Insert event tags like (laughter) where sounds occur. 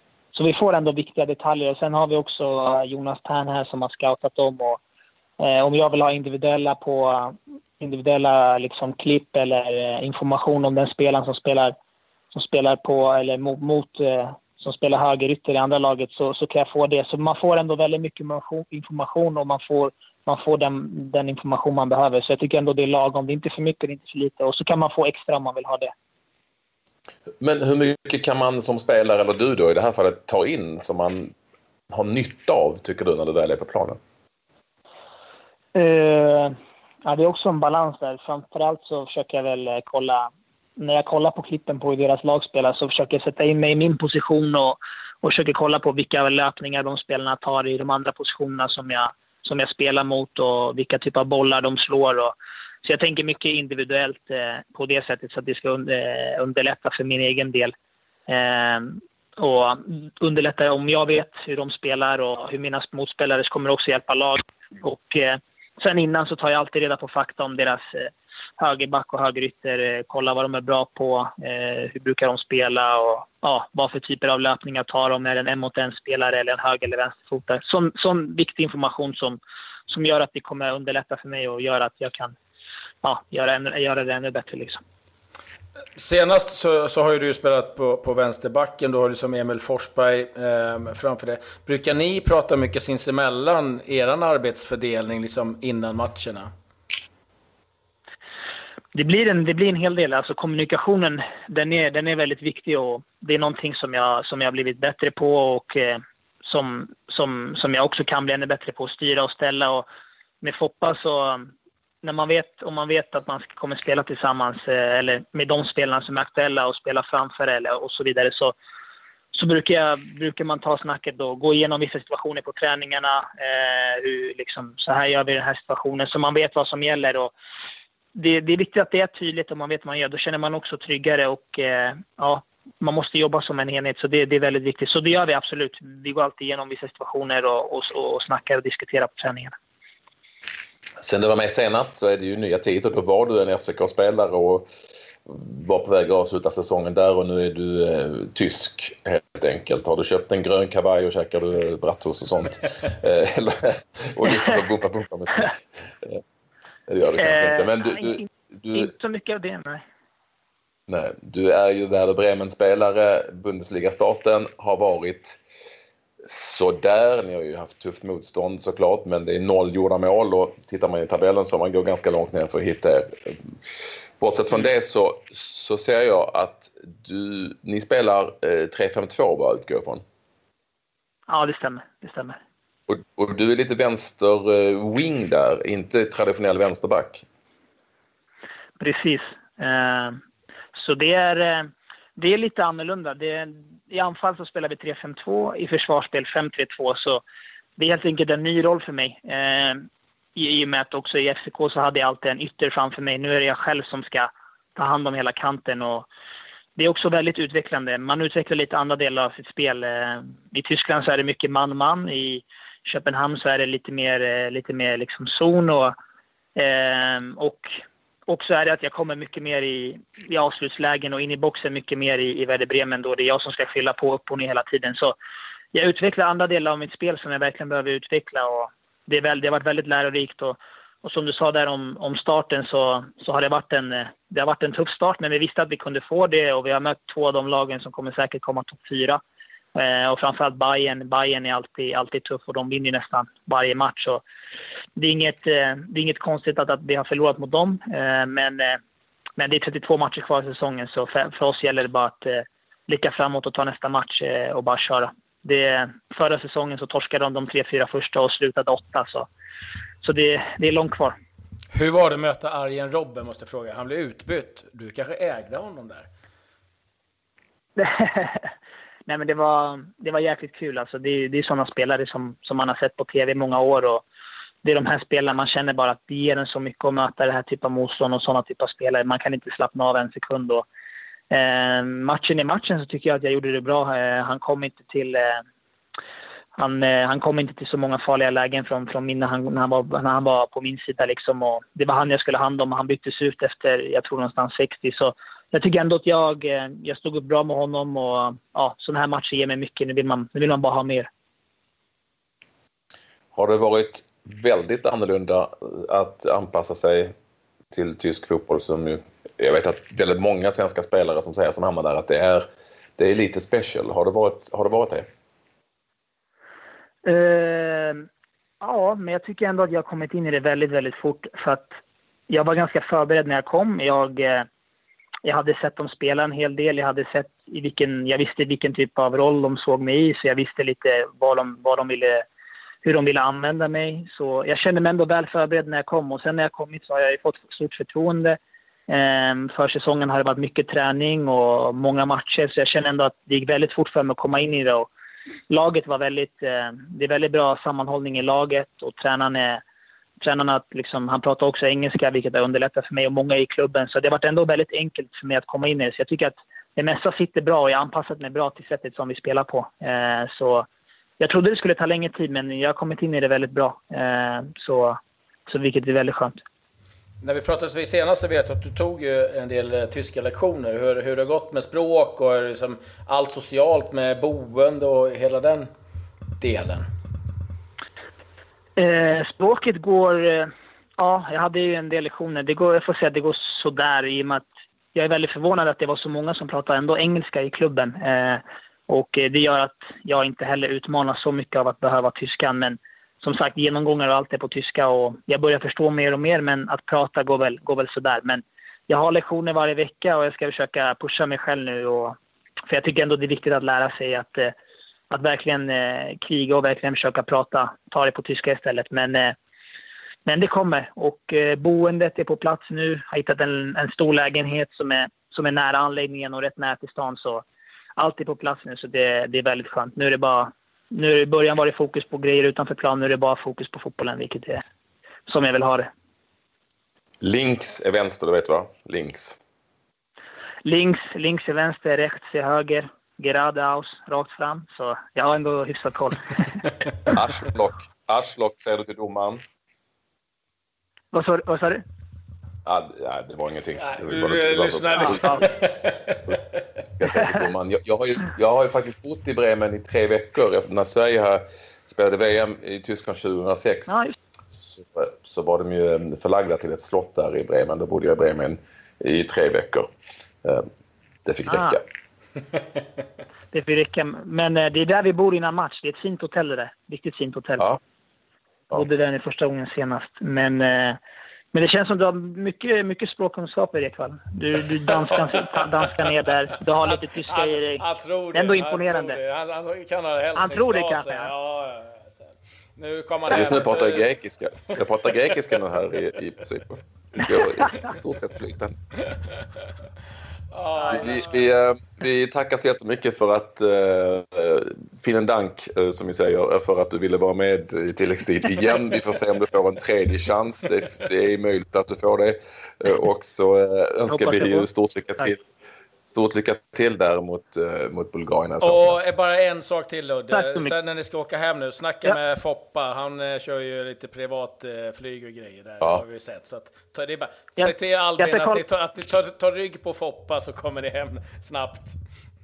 Så vi får ändå viktiga detaljer. Och sen har vi också eh, Jonas Tern här som har scoutat dem. Och, eh, om jag vill ha individuella, på, individuella liksom, klipp eller eh, information om den spelaren som spelar, som spelar på, eller mot, mot eh, som spelar högerytter i andra laget så, så kan jag få det. Så man får ändå väldigt mycket information och man får, man får den, den information man behöver. Så jag tycker ändå det är lagom. Det är inte för mycket, det är inte för lite. Och så kan man få extra om man vill ha det. Men hur mycket kan man som spelare, eller du då i det här fallet, ta in som man har nytta av, tycker du, när du väl är på planen? Uh, ja, det är också en balans där. Framförallt så försöker jag väl kolla när jag kollar på klippen på hur deras lag spelar så försöker jag sätta in mig i min position och, och försöker kolla på vilka löpningar de spelarna tar i de andra positionerna som jag, som jag spelar mot och vilka typer av bollar de slår. Och, så jag tänker mycket individuellt eh, på det sättet så att det ska eh, underlätta för min egen del. Eh, och underlätta om jag vet hur de spelar och hur mina motspelare kommer också hjälpa lag. Och eh, sen innan så tar jag alltid reda på fakta om deras eh, högerback och högerytter, eh, kolla vad de är bra på, eh, hur brukar de spela och ja, vad för typer av löpningar tar de, är det en en mot en spelare eller en höger eller vänsterfotare. Sån, sån viktig information som, som gör att det kommer underlätta för mig och gör att jag kan ja, göra, göra det ännu bättre. Liksom. Senast så, så, har ju du spelat på, på vänsterbacken, då har du som Emil Forsberg eh, framför dig. Brukar ni prata mycket sinsemellan, er arbetsfördelning liksom innan matcherna? Det blir, en, det blir en hel del. Alltså kommunikationen den är, den är väldigt viktig och det är någonting som jag, som jag blivit bättre på och eh, som, som, som jag också kan bli ännu bättre på att styra och ställa. Och med Foppa så, när man vet, om man vet att man kommer spela tillsammans eh, eller med de spelarna som är aktuella och spela framför eller och så vidare så, så brukar, jag, brukar man ta snacket och gå igenom vissa situationer på träningarna. Eh, hur, liksom, så här gör vi i den här situationen så man vet vad som gäller. Och, det, det, är viktigt att det är tydligt och man vet vad man gör. Då känner man också tryggare och eh, ja, man måste jobba som en enhet. Så det, det, är väldigt viktigt. Så det gör vi absolut. Vi går alltid igenom vissa situationer och, och, och snackar och diskuterar på träningarna. Sen du var med senast så är det ju nya tider. Då var du en FCK-spelare och var på väg att avsluta säsongen där och nu är du eh, tysk helt enkelt. Har du köpt en grön kavaj och käkar du bratwurst och sånt? (laughs) Eh, och lyssnar på Bumpa Bumpa musik? (laughs) Det gör det kanske inte. Men du, du, du, inte så mycket av det, nej. Nej, du är ju Werder Bremen-spelare. Bundesliga-starten har varit sådär. Ni har ju haft tufft motstånd såklart, men det är noll gjorda mål och tittar man i tabellen så man går ganska långt ner för att hitta er. Bortsett från det så, så ser jag att du, ni spelar eh, 3-5-2 bara utgår ifrån. Ja, det stämmer. Det stämmer. Och, och, du är lite vänster-wing eh, där, inte traditionell vänsterback. Precis. Eh, så det är, eh, det är lite annorlunda. Det I anfall så spelar vi 3-5-2, i försvarsspel 5-3-2. Så det är helt enkelt en ny roll för mig. I, I och med att också i FCK så hade jag alltid en ytter framför mig. Nu är det jag själv som ska ta hand om hela kanten. Och det är också väldigt utvecklande. Man utvecklar lite andra delar av sitt spel. I Tyskland så är det mycket man-man. I Köpenhamn så är det lite mer, eh, lite mer liksom zon och, ehm, och och så är det att jag kommer mycket mer i, i avslutslägen och in i boxen mycket mer i, i Werder Bremen då det är jag som ska fylla på upp och ner hela tiden. Så jag utvecklar andra delar av mitt spel som jag verkligen behöver utveckla och det, är väl, det har varit väldigt lärorikt och, och som du sa där om, om starten så, så har det varit en, eh, det har varit en tuff start men vi visste att vi kunde få det och vi har mött två av de lagen som kommer säkert komma topp fyra. Eh, och framförallt Bayern. Bayern är alltid, alltid tuff och de vinner nästan varje match. Så det, är inget, eh, det är inget konstigt att, att vi har förlorat mot dem. Eh, men, men det är 32 matcher kvar i säsongen så för, för oss gäller det bara att eh, blicka framåt och ta nästa match och bara köra. Det, förra säsongen så torskade de de tre, fyra första och slutade åtta. Så, så det, det är långt kvar. Hur var det att möta Arjen Robben måste jag fråga. Han blev utbytt. Du kanske ägde honom där? (laughs) Nej, men det var, det var jäkligt kul. Alltså, det, det är sådana spelare som, som man har sett på tv i många år. Och det är de här spelarna man känner bara att det ger en så mycket att möta det här typen av motstånd och sådana typer av spelare. Man kan inte slappna av en sekund. Och, eh, matchen i matchen så tycker jag att jag gjorde det bra. Eh, han kom inte till... Eh, han, eh, han kom inte till så många farliga lägen från, från min, när, han, när, han var, när han var på min sida. Liksom, och det var han jag skulle ha hand om och han byttes ut efter, jag tror någonstans 60. Så jag tycker ändå att jag, eh, jag stod upp bra med honom och ja, sådana här matcher ger mig mycket. Nu vill man, nu vill man bara ha mer. Har det varit väldigt annorlunda att anpassa sig till tysk fotboll som ju, jag vet att väldigt många svenska spelare som säger som hamnar där att det är, det är lite special. Har det varit, har det, varit det? Uh, ja, men jag tycker ändå att jag har kommit in i det väldigt, väldigt fort för att jag var ganska förberedd när jag kom. Jag, uh, jag hade sett dem spela en hel del. Jag hade sett i vilken, jag visste vilken typ av roll de såg mig i, så jag visste lite vad de, vad de ville, hur de ville använda mig. Så jag kände mig ändå väl förberedd när jag kom och sen när jag kommit så har jag fått stort förtroende. Ehm, för säsongen har det varit mycket träning och många matcher så jag känner ändå att det gick väldigt fort för mig att komma in i det. Och laget var väldigt, eh, det är väldigt bra sammanhållning i laget och tränaren är tränaren att liksom, han pratar också engelska, vilket har underlättat för mig och många i klubben. Så det har varit ändå väldigt enkelt för mig att komma in i det. Så jag tycker att det mesta sitter bra och jag har anpassat mig bra till sättet som vi spelar på. Eh, så jag trodde det skulle ta längre tid, men jag har kommit in i det väldigt bra. Eh, så, så vilket är väldigt skönt. När vi pratades vid senast så vet jag att du tog ju en del eh, tyska lektioner. Hur, hur det har gått med språk och liksom allt socialt med boende och hela den delen. Eh, språket går... Eh, ja, jag hade ju en del lektioner. Det går, jag får säga att det går sådär i och med att jag är väldigt förvånad att det var så många som pratade ändå engelska i klubben. Eh, och eh, det gör att jag inte heller utmanas så mycket av att behöva tyskan. Men som sagt, genomgångar och allt är på tyska och jag börjar förstå mer och mer. Men att prata går väl, går väl sådär. Men jag har lektioner varje vecka och jag ska försöka pusha mig själv nu. Och, för jag tycker ändå det är viktigt att lära sig att eh, att verkligen eh, kriga och verkligen försöka prata, ta det på tyska istället. Men, eh, men det kommer och eh, boendet är på plats nu. Har hittat en, en stor lägenhet som är, som är nära anläggningen och rätt nära till stan. Så allt är på plats nu så det, det är väldigt skönt. Nu är det bara, nu i början var det fokus på grejer utanför plan. Nu är det bara fokus på fotbollen, vilket är som jag vill ha det. Links är vänster, du vet va? Links. Links, links är vänster, rechts är höger geradeaus, rakt fram. Så jag har ändå hyfsat koll. (laughs) Aschblock. Aschblock säger du till domaren. Vad sa, vad sa du? Ja, det var ingenting. Nej, du lyssnar (laughs) jag, säger till domaren. Jag, jag, har ju, jag har ju faktiskt bott i Bremen i tre veckor. När Sverige här spelade VM i Tyskland 2006 ja, så, så var de ju förlagda till ett slott där i Bremen. Då bodde jag i Bremen i tre veckor. Eh, det fick räcka. Ah det får räcka. Men eh, det är där vi bor innan match. Det är ett fint hotell det där. Riktigt fint hotell. Ja. ja. Bodde där första gången senast. Men, eh, men det känns som du har mycket, mycket språkkunskaper Ekvall. Du, du danskar, danskar ner där. Du har lite tyska i dig. Han tror det. Ändå imponerande. Han, han, han kan ha Han tror det kanske. Ja. Nu kommer han Just nu pratar jag grekiska. Jag pratar grekiska nu här i, i princip. Det går i stort sett flytande. Vi, vi, eh, vi, tackar så jättemycket för att, uh, vielen dank, uh, som vi säger, för att du ville vara med i tilläggstid igen. Vi får se om du får en tredje chans. Det, det är möjligt att du får det. Uh, och så uh, önskar vi stort lycka till. Stort lycka till där mot, uh, mot Bulgarien. Och bara en sak till Ludde. Sen när ni ska åka hem nu, snacka ja. med Foppa. Han uh, kör ju lite privat uh, flyg och grejer där. Ja. har vi sett. Så att, ta, det är bara, ja. Säg till Albin att ni, tar, att ni tar, tar rygg på Foppa så kommer ni hem snabbt.